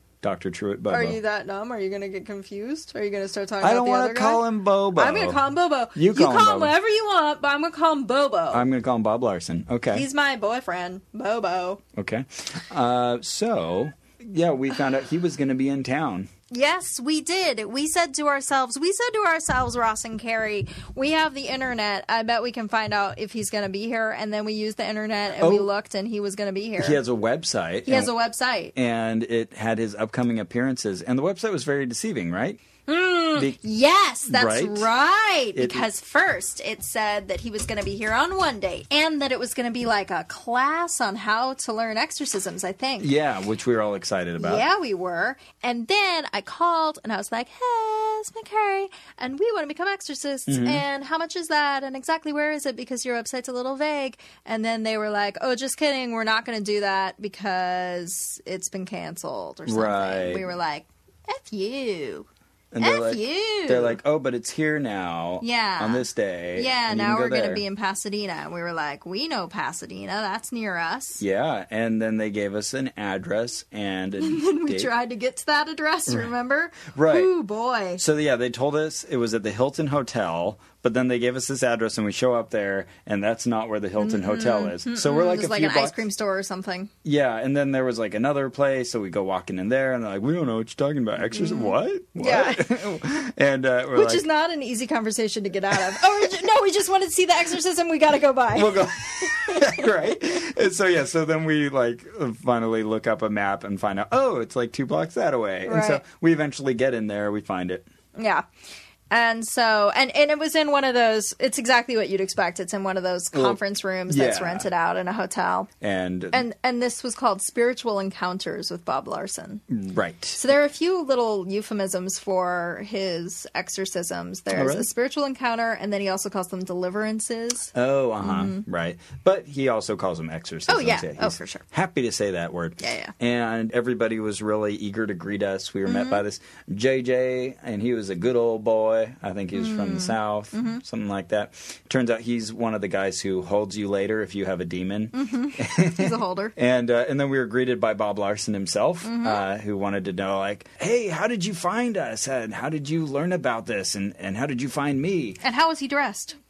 Doctor Truett Bobo. are you that dumb? Are you going to get confused? Are you going to start talking I about don't the want other to call guy? him Bobo. I'm going to call him Bobo. You call him Bobo. whatever you want, but I'm going to call him Bobo. I'm going to call him Bob Larson. Okay. He's my boyfriend, Bobo. Okay. Uh, so yeah, we found out he was going to be in town. Yes, we did. We said to ourselves, we said to ourselves, Ross and Carrie, we have the internet. I bet we can find out if he's going to be here. And then we used the internet and we Oh. looked and he was going to be here. He has a website. He has a and- website. and it had his upcoming appearances, and the website was very deceiving, right? Hmm. Be- Yes, that's right. Right? It- because first it said that he was going to be here on one day and that it was going to be like a class on how to learn exorcisms, I think. yeah, which we were all excited about. Yeah, we were. And then I called and I was like, hey, it's McCurry, and we want to become exorcists. Mm-hmm. And how much is that? And exactly where is it? Because your website's a little vague. And then they were like, oh, just kidding. We're not going to do that because it's been canceled or something. Right. We were like, F you. and they're F like, you. They're like, oh, but it's here now. Yeah. On this day. Yeah, and Eh, you now can go we're going to there." be in Pasadena. And we were like, we know Pasadena. That's near us. Yeah, and then they gave us an address and a and We tried to get to that address, remember? Right. Ooh, boy. So yeah, they told us it was at the Hilton Hotel, but then they gave us this address, and we show up there, and that's not where the Hilton Hotel is. So we're like Mm, Just a like few an blocks. ice cream store or something. Yeah, and then there was like another place, so we go walking in there, and they're like, "We don't know what you're talking about. Exorcism? What? What?" and uh, we're Mm-hmm. Which like, is not an easy conversation to get out of. Oh, we ju- no, we just wanted to see the exorcism. We got to go by. we'll go right and so yeah so then we like finally look up a map and find out oh it's like two blocks that way and so Right. we eventually get in there we find it yeah. And so, and, and it was in one of those, it's exactly what you'd expect. It's in one of those conference rooms that's yeah. rented out in a hotel. and, And, and this was called Spiritual Encounters with Bob Larson. right So there are a few little euphemisms for his exorcisms. There's really? a spiritual encounter, and then he also calls them deliverances. oh uh-huh right but he also calls them exorcisms Mm-hmm. Oh, yeah. Oh, he's for sure. happy to say that word Yeah, yeah. Mm-hmm. and everybody was really eager to greet us we were met by this jj and he was a good old boy i think he was from the Mm. south Mm-hmm. something like that turns out he's one of the guys who holds you later if you have a demon Mm-hmm. He's a holder. And uh, and then we were greeted by Bob Larson himself, Mm-hmm. uh, who wanted to know like, hey, how did you find us? And how did you learn about this? And and how did you find me? And how was he dressed?